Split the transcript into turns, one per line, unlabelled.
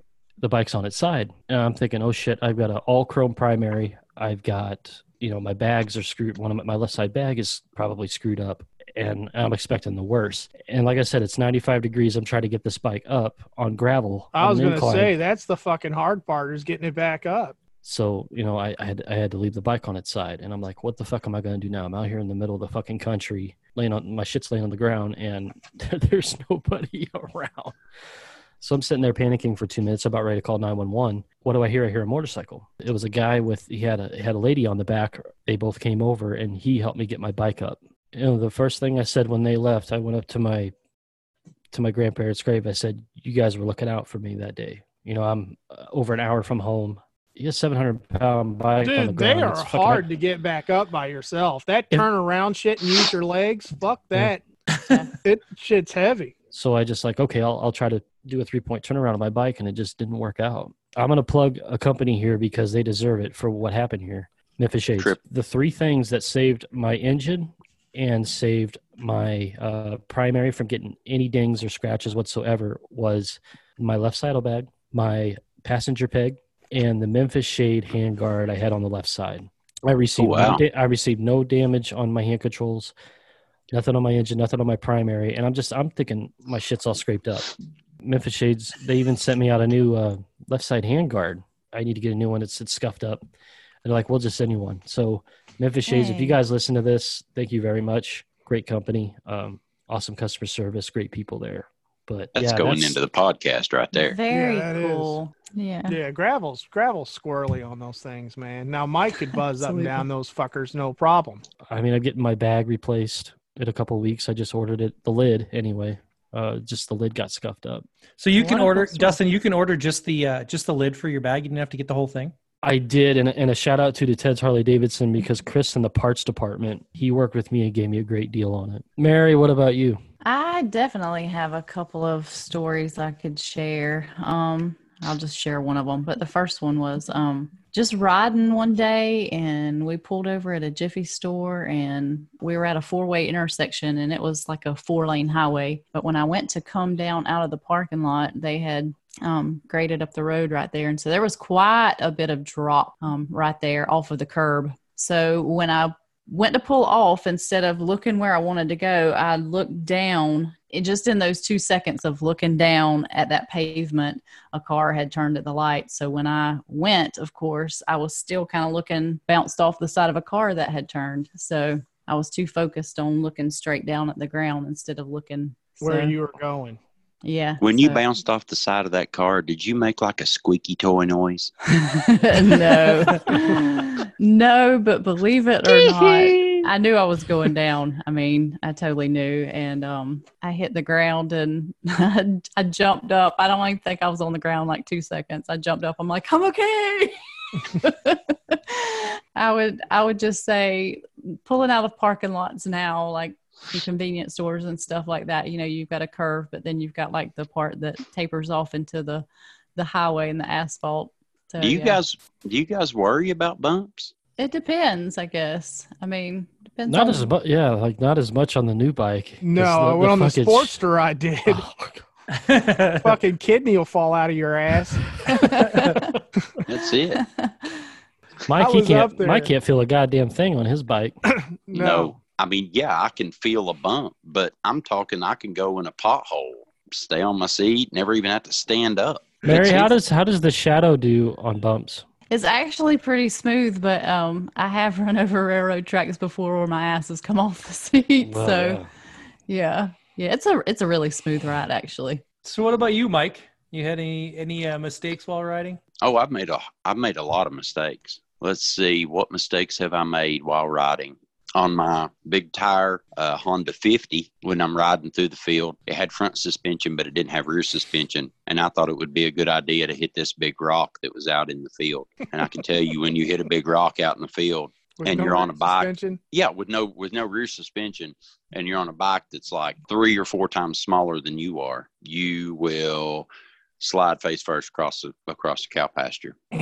the bike's on its side. And I'm thinking, oh shit, I've got an all chrome primary. I've got, you know, my bags are screwed. One of my, my left side bag is probably screwed up. And I'm expecting the worst. And like I said, it's 95 degrees. I'm trying to get this bike up on gravel.
I
on
was
an
gonna
incline.
say that's the fucking hard part is getting it back up.
So you know, I, I had I had to leave the bike on its side, and I'm like, what the fuck am I gonna do now? I'm out here in the middle of the fucking country, laying on my shit's laying on the ground, and there's nobody around. So I'm sitting there panicking for two minutes, about ready to call 911. What do I hear? I hear a motorcycle. It was a guy with he had a he had a lady on the back. They both came over, and he helped me get my bike up. You know, the first thing I said when they left, I went up to my to my grandparents' grave. I said, "You guys were looking out for me that day. You know, I'm uh, over an hour from home. You got 700 pound bike on the
Dude,
ground.
they are
It's fucking-
hard to get back up by yourself. That
If-
turn around shit and use your legs, fuck
Yeah.
that. it shit's heavy.
So I just like, okay, I'll, I'll try to do a three point turnaround on my bike, and it just didn't work out. I'm going to plug a company here because they deserve it for what happened here. Memphis Shades.
Trip.
The three things that saved my engine and saved my uh, primary from getting any dings or scratches whatsoever was my left saddle bag, my passenger peg, and the Memphis Shade handguard I had on the left side. I received
Oh, wow.
no da- I received no damage on my hand controls, nothing on my engine, nothing on my primary, and I'm just I'm thinking my shit's all scraped up. Memphis Shades they even sent me out a new uh, left side handguard. I need to get a new one. It's it's scuffed up. And they're like, we'll just send you one. So Memphis Shades, if you
Yay.
guys listen to this, thank you very much. Great company, um, awesome customer service, great people there. But
That's
yeah,
going
that's-
into the podcast right there.
Very
Yeah, it is.
cool. Yeah.
Yeah, gravel's gravel's squirrely on those things, man. Now Mike could buzz up and
Absolutely.
down those fuckers, no problem.
I mean, I'm getting my bag replaced in a couple weeks. I just ordered it, the lid anyway. Uh, just the lid got scuffed up.
So you can
Wonderful
order,
story.
Dustin. You can order just the uh, just the lid for your bag. You didn't have to get the whole thing.
I did, and, and a shout out to to Ted's Harley Davidson because Chris in the parts department, he worked with me and gave me a great deal on it. Mary, what about you?
I definitely have a couple of stories I could share. Um, I'll just share one of them. But the first one was um, just riding one day, and we pulled over at a Jiffy store, and we were at a four way intersection, and it was like a four lane highway. But when I went to come down out of the parking lot, they had um, graded up the road right there. And so there was quite a bit of drop um, right there off of the curb. So when I went to pull off instead of looking where I wanted to go, I looked down. It just in those two seconds of looking down at that pavement, a car had turned at the light. So when I went, of course, I was still kind of looking, bounced off the side of a car that had turned. So I was too focused on looking straight down at the ground instead of looking.
Where
so,
you were going.
Yeah.
When you
so-
bounced off the side of that car, did you make like a squeaky toy noise?
no, no, but believe it or not, I knew I was going down. I mean, I totally knew, and um, I hit the ground and I jumped up. I don't even think I was on the ground like two seconds. I jumped up. I'm like, I'm okay. I would, I would just say, pulling out of parking lots now, like the convenience stores and stuff like that. You know, you've got a curve, but then you've got like the part that tapers off into the the highway and the asphalt. So,
do you
yeah.
guys do you guys worry about bumps?
It depends, I guess. I mean, depends.
Not
on,
as much, yeah, like not as much on the new bike. 'cause
No,
the-
well, on the
fucking- Oh.
Sportster I did. fucking kidney will fall out of your ass.
That's it.
Mike,
I
he
was
can't,
up there.
Mike can't feel a goddamn thing on his bike.
No.
I mean, yeah, I can feel a bump, but I'm talking I can go in a pothole, stay on my seat, never even have to stand up.
Mary,
That's it.
how does how does the shadow do on bumps?
It's actually pretty smooth, but um, I have run over railroad tracks before where my ass has come off the seat.
Well,
so yeah. yeah, It's a it's a really smooth ride, actually.
so what about you, Mike? You had any any uh, mistakes while riding?
Oh, I've made a I've made a lot of mistakes. Let's see what mistakes have I made while riding on my big tire uh, Honda 50 when I'm riding through the field. It had front suspension, but it didn't have rear suspension, and I thought it would be a good idea to hit this big rock that was out in the field. And I can tell you, when you hit a big rock out in the field,
With
And
no
you're on a bike.
suspension.
yeah, with no with no rear suspension, and you're on a bike that's like three or four times smaller than you are, you will slide face first across the across the cow pasture.